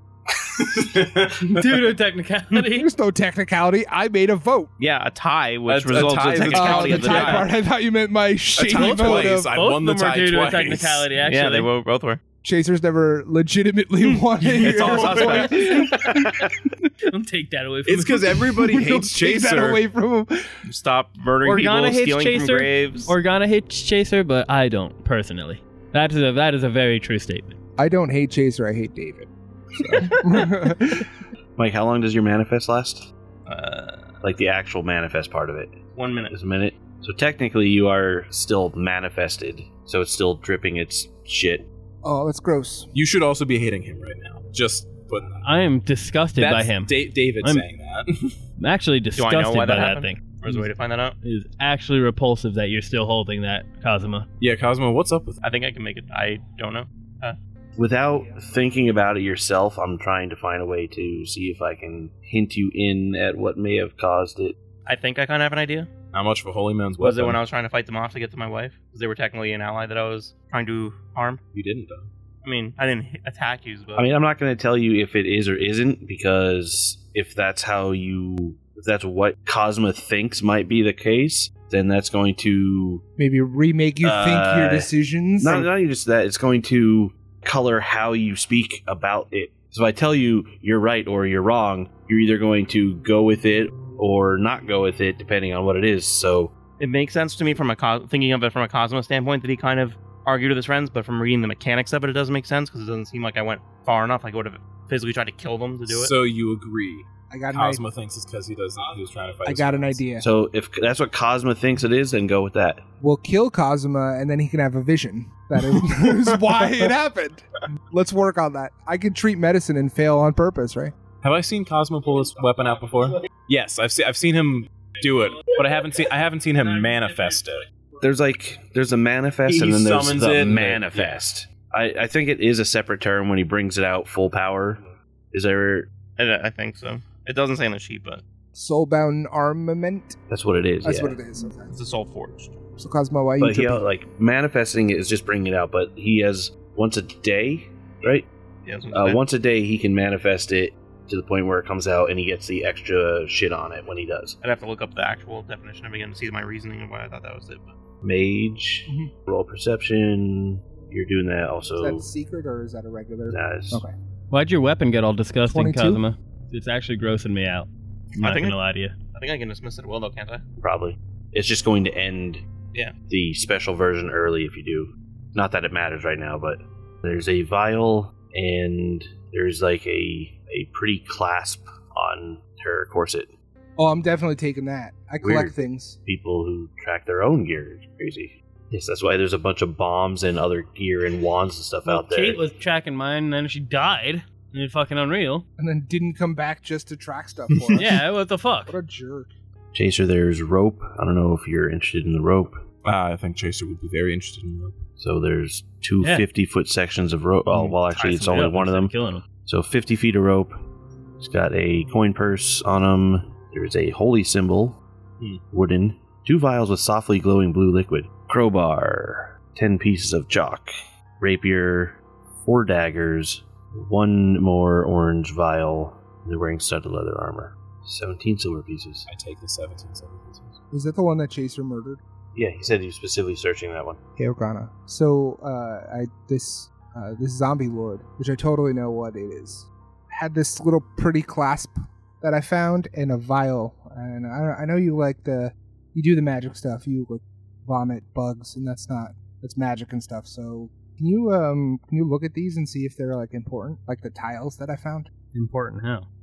Due to technicality. there's no technicality. I made a vote. Yeah, a tie, which A- a results tie in is a Oh, technicality the of the tie die. part. I thought you meant my I shady tied vote twice. of I Both won the of them tie were due to a twice. technicality, actually. Yeah, they were, both were. Chasers never legitimately won. a It's hero all suspect. point. Don't take that away from It's because everybody Don't hates take that Chaser. away from him. Stop murdering Organa hates people, stealing Chaser. from graves. Organa hates Chaser, but I don't personally. That is a that is a very true statement. I don't hate Chaser. I hate David. So. Mike, how long does your manifest last? uh, Like the actual manifest part of it one minute. is a minute. So technically, you are still manifested, so it's still dripping its shit. oh, that's gross. You should also be hating him right now. Just putting that. I am disgusted by That's him. Da- David I'm- saying that. I'm actually Do I disgusted know by why that that happened? thing. There's a way to find that out. It is actually repulsive that you're still holding that, Kazuma. yeah, Cosmo, what's up with I think I can make it. I don't know. Without thinking about it yourself, I'm trying to find a way to see if I can hint you in at what may have caused it. I think I kind of have an idea. how much of a holy man's Was weapon? it when I was trying to fight them off to get to my wife? Because they were technically an ally that I was trying to harm. you didn't though. I mean, I didn't hit- attack you, but I mean, I'm not going to tell you if it is or isn't because if that's how you, if that's what Cosma thinks might be the case, then that's going to Maybe remake you think your Uh, decisions. not, not even just that. It's going to color how you speak about it. So if I tell you you're right or you're wrong, you're either going to go with it or not go with it, depending on what it is. So it makes sense to me from a co- thinking of it from a Cosmo standpoint that he kind of argued with his friends, but from reading the mechanics of it, it doesn't make sense because it doesn't seem like I went far enough. Like I would have physically tried to kill them to do it. So you agree? I got an idea. Cosmo thinks it's because he doesn't. He was trying to fight. I his got an friends. idea. so if that's what Cosma thinks it is, then go with that. We'll kill Cosma, and then he can have a vision. That is, is why it happened. Let's work on that. I can treat medicine and fail on purpose, right? Have I seen Cosmo pull his weapon out before? Yes, I've seen. I've seen him do it, but I haven't seen. I haven't seen him manifest it. There's like there's a manifest He and then there's summons it the and then- manifest. I, I think it is a separate term when he brings it out full power. Is there? I, I think so. It doesn't say on the sheet, but Soulbound armament. That's what it is. That's yeah. what it is. Okay. it's a soul forged. So Cosmo, why you But he tripping? like manifesting it is just bringing it out. But he has once a day, right? Yeah, it's- Uh, once a day, he can manifest it to the point where it comes out, and he gets the extra shit on it when he does. I'd have to look up the actual definition of it again to see my reasoning and why I thought that was it. But Mage, Mhm. roll perception. You're doing that also. Is that secret or is that a regular? Nah, it's- Okay. Why'd your weapon get all disgusting, 22? Kazuma? It's actually grossing me out. I'm I not think gonna it- lie to you. I think I can dismiss it at will though, can't I? Probably. It's just going to end. Yeah. The special version early if you do. Not that it matters right now, but there's a vial and there's like a a pretty clasp on her corset. Oh, I'm definitely taking that. I collect Weird. things. people who track their own gear. It's crazy. Yes, that's why there's a bunch of bombs and other gear and wands and stuff out there. Kate was tracking mine, and then she died. And it's fucking unreal. And then didn't come back just to track stuff for us. yeah, what the fuck? What a jerk. Chaser, there's rope. I don't know if you're interested in the rope. Uh, I think Chaser would be very interested in that. So there's two Yeah. 50 foot sections of rope. Oh, well, actually, it's only one of them. Killing him. So 50 feet of rope. It's got a coin purse on them. There's a holy symbol, Hmm. wooden. Two vials with softly glowing blue liquid. Crowbar. Ten pieces of chalk. Rapier. Four daggers. One more orange vial. They're wearing studded leather armor. 17 silver pieces. I take the 17 seven pieces. Is that the one that Chaser murdered? Yeah, he said he was specifically searching that one. Hey, Organa. So, uh, I this uh, this zombie lord, which I totally know what it is, had this little pretty clasp that I found in a vial, and I, I know you like the you do the magic stuff. You like vomit bugs, and that's not that's magic and stuff. So, can you um can you look at these and see if they're like important, like the tiles that I found? Important how?